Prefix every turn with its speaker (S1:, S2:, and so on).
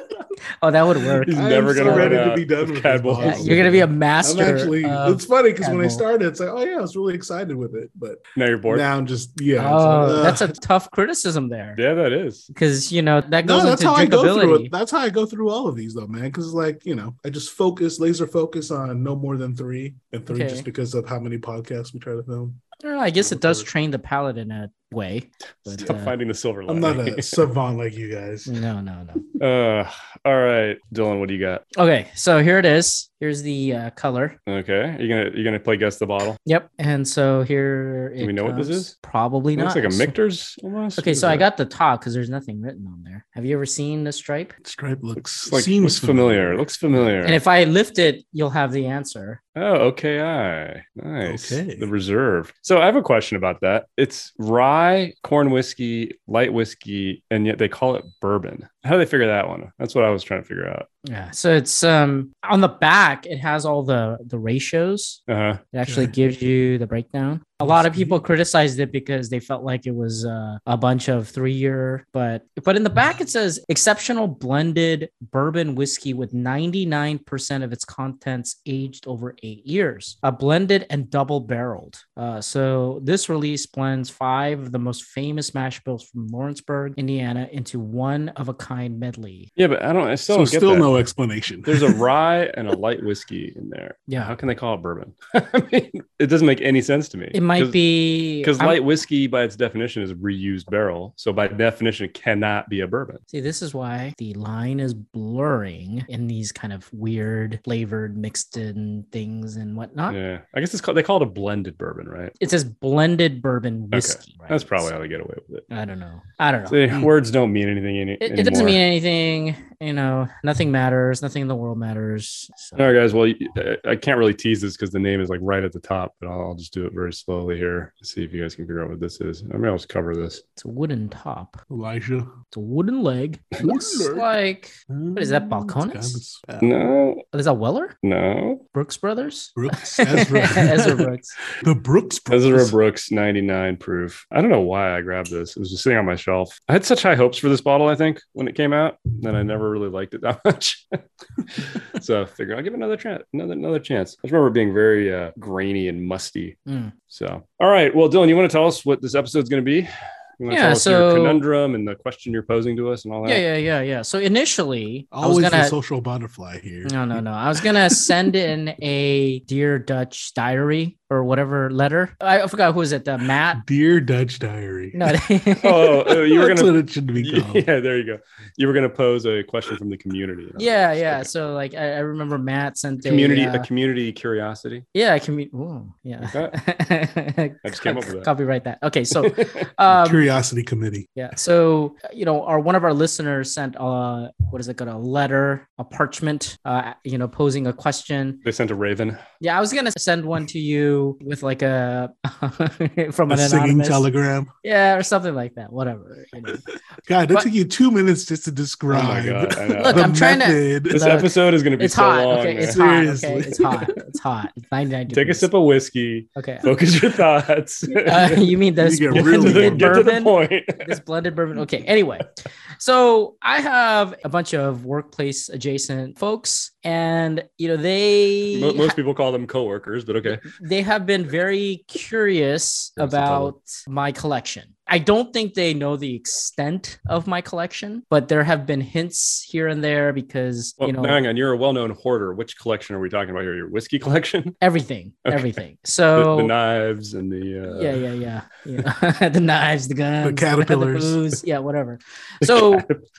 S1: Oh, that would work.
S2: He's
S3: I am
S2: never
S3: so
S2: gonna
S3: ready
S2: run
S3: to
S2: out
S3: be done
S2: of
S3: with
S2: Cad
S3: this
S2: Balls.
S1: Yeah,
S3: awesome.
S1: you're gonna be a
S3: I'm
S1: master.
S3: actually,
S1: of-
S3: it's funny because when I
S1: Cadbull.
S3: started, it's like, oh yeah, I was really excited with it, but
S2: Now you're bored.
S3: now I'm just, yeah. it's like,
S1: oh,
S3: ugh.
S1: that's a tough criticism there.
S2: Yeah, that is.
S1: Because you know that goes
S3: no, that's
S1: into
S3: how I go through it.
S1: drinkability.
S3: That's how I go through all of these though, man. Because like you know, I just focus, laser focus on no more than three, and three
S1: Okay.
S3: just because of how many podcasts we try to film.
S1: I, don't know, I guess it does train the palate in a way. But,
S2: Stop
S1: uh,
S2: finding the silver
S3: I'm
S2: lining.
S3: not a savant like you guys.
S1: No, no, no.
S2: uh, all right, Dylan, what do you got?
S1: Okay, so here it is. Here's the uh, color.
S2: Okay, you gonna you gonna play guess the bottle?
S1: Yep. And so here.
S2: Do
S1: it
S2: we know what this
S1: comes.
S2: is?
S1: Probably
S2: It
S1: not.
S2: looks like a
S1: So-
S2: Michter's almost. What
S1: Okay,
S2: is
S1: so I
S2: that?
S1: got the top because there's nothing written on there. Have you ever seen the stripe?
S3: Stripe
S2: Looks
S3: looks
S2: like
S3: seems
S2: looks familiar. Looks familiar.
S1: And if I lift it, you'll have the answer.
S2: Oh, OKI. Nice.
S3: Okay.
S2: The reserve. So I have a question about that. It's rye, corn whiskey, light whiskey, and yet they call it bourbon. How do they figure that one? out? That's what I was trying to figure out.
S1: Yeah. So it's um on the back, it has all the the ratios.
S2: Uh-huh.
S1: It actually
S3: Okay.
S1: gives you the breakdown. A lot of
S3: That's
S1: people
S3: neat.
S1: criticized it because they felt like it was uh, a bunch of three year, but but in the back it says exceptional blended bourbon whiskey with 99% of its contents aged over eight years, a blended and double barreled. Uh, so this release blends five of the most famous mash bills from Lawrenceburg, Indiana, into one of a kind medley.
S2: Yeah, but I don't I still
S3: So
S2: don't get
S3: still
S2: that.
S3: no explanation.
S2: There's a rye and a light whiskey in there.
S1: Yeah.
S2: How can they call it bourbon? I mean, it doesn't make any sense to me.
S1: It might be
S2: because
S1: I'm-
S2: light whiskey by its definition is reused barrel. So by definition, it cannot be a bourbon.
S1: See, this is why the line is blurring in these kind of weird flavored mixed in things and whatnot.
S2: Yeah. I guess it's called they call it a blended bourbon, right?
S1: It says blended bourbon whiskey. right?
S2: That's probably how they get away with it.
S1: So, I don't know. I don't know.
S2: See, words don't mean anything any,
S1: Hmm. it, it
S2: anymore.
S1: doesn't mean anything. You know, nothing matters. Nothing in the world matters. So.
S2: All right, guys. Well, you- I- I can't really tease this because the name is like right at the top, but I'll, I'll just do it very slowly here. See if you guys can figure out what this is. I mean, I'll just cover this.
S1: It's a wooden top.
S3: Elijah. Hmm,
S1: It's a wooden leg. Looks
S3: Wooden leg.
S1: like
S3: What
S1: is that, Balcones?
S3: uh,
S2: Mm. No,
S1: is that Weller?
S2: no.
S1: Brooks Brothers?
S3: Brooks. Ezra.
S1: Ezra Brooks.
S3: the Brooks brothers.
S2: Ezra Brooks 99 proof. I don't know why I grabbed this. It was just sitting on my shelf. I had such high hopes for this bottle, I think, when it came out, that I never really liked it that much. so I figured I'll give it another chance. Another, another chance. I just remember it being very uh, grainy and musty.
S1: Mm.
S2: So, all right. Well, Dylan, you want to tell us what this episode's going to be? You want to
S1: Yeah,
S2: tell us your
S1: so-
S2: conundrum and the question you're posing to us and all that?
S1: Yeah, yeah, yeah, yeah. So initially,
S3: Always
S1: I was
S3: the
S1: gonna
S3: social butterfly here.
S1: No, no, no. I was gonna send in a dear Dutch diary or whatever letter. I I forgot who was it. The Matt.
S3: Dear Dutch Diary.
S1: No.
S2: Oh, oh, you were
S3: That's
S2: gonna.
S3: what it should be called.
S2: Yeah, there you go. You were gonna pose a question from the community.
S1: yeah, yeah.
S2: Okay.
S1: So like, I, I remember Matt sent
S2: Community,
S1: A, uh,
S2: a community curiosity.
S1: yeah, a commu- ooh, yeah.
S2: Like that? I just came up with that.
S1: Copyright that. Okay, so um,
S3: Curiosity Committee.
S1: Yeah. So, you know, our one of our listeners sent a what is it called a letter, a parchment, uh, you know, posing a question.
S2: they sent a raven.
S1: Yeah, I was gonna send one to you with like a from
S3: A
S1: an
S3: singing
S1: anonymous,
S3: telegram.
S1: yeah, or something like that. Whatever. you know.
S3: God, that
S1: But-
S3: took you two minutes just to
S2: Oh
S3: describe
S2: my god! I know.
S1: Look,
S3: the
S1: I'm trying to-
S3: method.
S2: this
S1: look,
S2: episode is gonna be
S1: It's
S2: so
S1: hot.
S2: long.
S1: Okay,
S2: man.
S1: it's hot. Okay,
S3: Seriously.
S1: it's hot. It's hot. It's 99
S2: Take a
S1: degrees.
S2: sip of whiskey.
S1: Okay.
S2: Focus your thoughts.
S1: Uh, you mean this
S3: get
S2: get,
S3: really
S2: to the,
S1: blended
S2: get to the
S1: bourbon?
S2: point.
S1: this blended bourbon. Okay. Anyway, so I have a bunch of workplace adjacent folks, and you know they
S2: Mo- Most people call them coworkers, but okay.
S1: they have been very curious
S2: That's the
S1: about my collection. I don't think they know the extent of my collection, but there have been hints here and there because
S2: Well,
S1: you know
S2: hang on. You're a well-known hoarder. Which collection are we talking about here? Your whiskey collection,
S1: everything,
S2: Okay.
S1: everything.
S2: The-
S1: So
S2: the, knives, and the uh,
S1: yeah, yeah, yeah, yeah. the knives, the guns,
S3: caterpillars.
S1: the booze, yeah, whatever. So